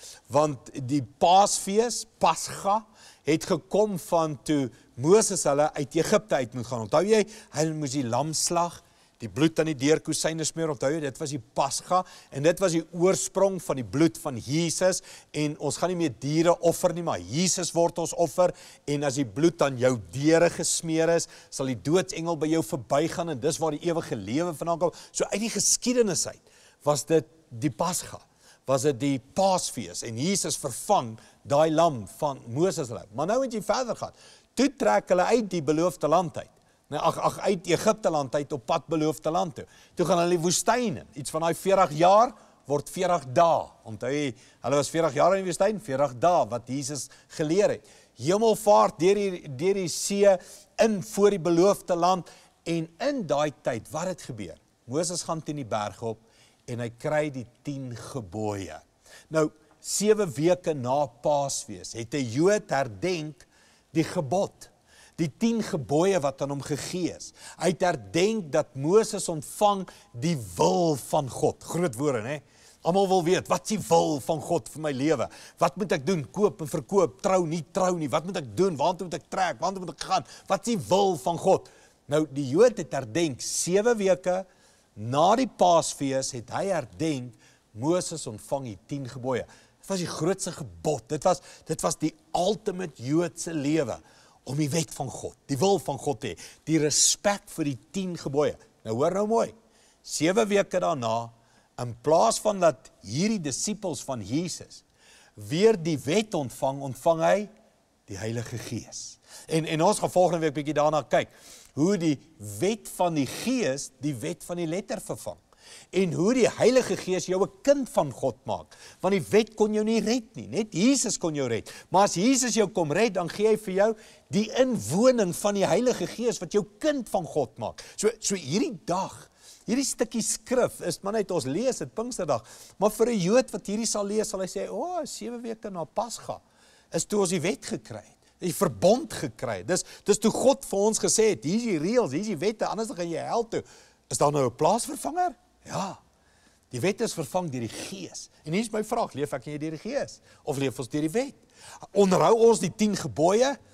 Want die Paasfees, Pasga, het gekom van toe Moses hulle uit Egipte uit moet gaan. Onthou jy, hulle moes die lam slag die bloed aan die deurkusyne smeer. Onthou jy dit was die pasga en dit was die oorsprong van die bloed van Jesus. En ons gaan nie meer diere offer nie maar Jesus word ons offer. En as die bloed aan jou deure gesmeer is sal die doodsengel by jou verbygaan en dis waar die ewige lewe vandaan kom. So uit die geskiedenis uit was dit die pasga was dit die paasfees en Jesus vervang daai lam van Moses hulle maar nou het jy verder gaan. Toe trek hulle uit die beloofde land uit Nee, ag ag uit Egipte land uit op pad beloofde land toe. Toe gaan hulle die woestyn in. Iets van daai 40 jaar word 40 dae. Onthou jy, hulle was 40 jaar in die woestyn, 40 dae wat Jesus geleer het. Hemelvaart deur die deur die see in voor die beloofde land en in daai tyd wat het gebeur? Moses gaan teen die berg op en hy kry die 10 gebooie. Nou 7 weke na Paasfees het 'n Jood herdenk die gebod die 10 gebooie wat aan hom gegee is. Hy het herdenk dat Moses ontvang die wil van God. Groot woorde, hè? Almal wil weet, wat is die wil van God vir my lewe? Wat moet ek doen? Koop en verkoop, trou nie, trou nie. Wat moet ek doen? Waartoe moet ek trek? Waartoe moet ek gaan? Wat is die wil van God? Nou die Jood het herdenk 7 weke na die Paasfees het hy herdenk Moses ontvang die 10 gebooie. Dit was die grootste gebod. Dit was dit was die ultimate Joodse lewe om die wet van God, die wil van God te hê, die respek vir die 10 gebooie. Nou hoor nou mooi. 7 weke daarna in plaas van dat hierdie disippels van Jesus weer die wet ontvang, ontvang hy die Heilige Gees. En en ons gaan volgende week bietjie daarna kyk hoe die wet van die Gees die wet van die letter vervang en hoe die Heilige Gees jou 'n kind van God maak. Want die wet kon jou nie red nie, net Jesus kon jou red. Maar as Jesus jou kom red, dan gee hy vir jou die inwoning van die Heilige Gees wat jou kind van God maak. So so hierdie dag Hierdie stukkie skrif is maar net ons lees dit Pinksterdag, maar vir 'n Jood wat hierdie sal lees, sal hy sê, "O, oh, 7 weke na Pasga is toe ons die wet gekry het." die verbond gekry. Dis dis toe God vir ons gesê het, hier's die reëls, hier's die wette, anders gaan jy hel toe. Is daar nou 'n plaasvervanger? Ja. Die wet is vervang deur die Gees. En hier is my vraag, leef ek in deur die Gees of leef ons deur die wet? Onderhou ons die 10 gebooie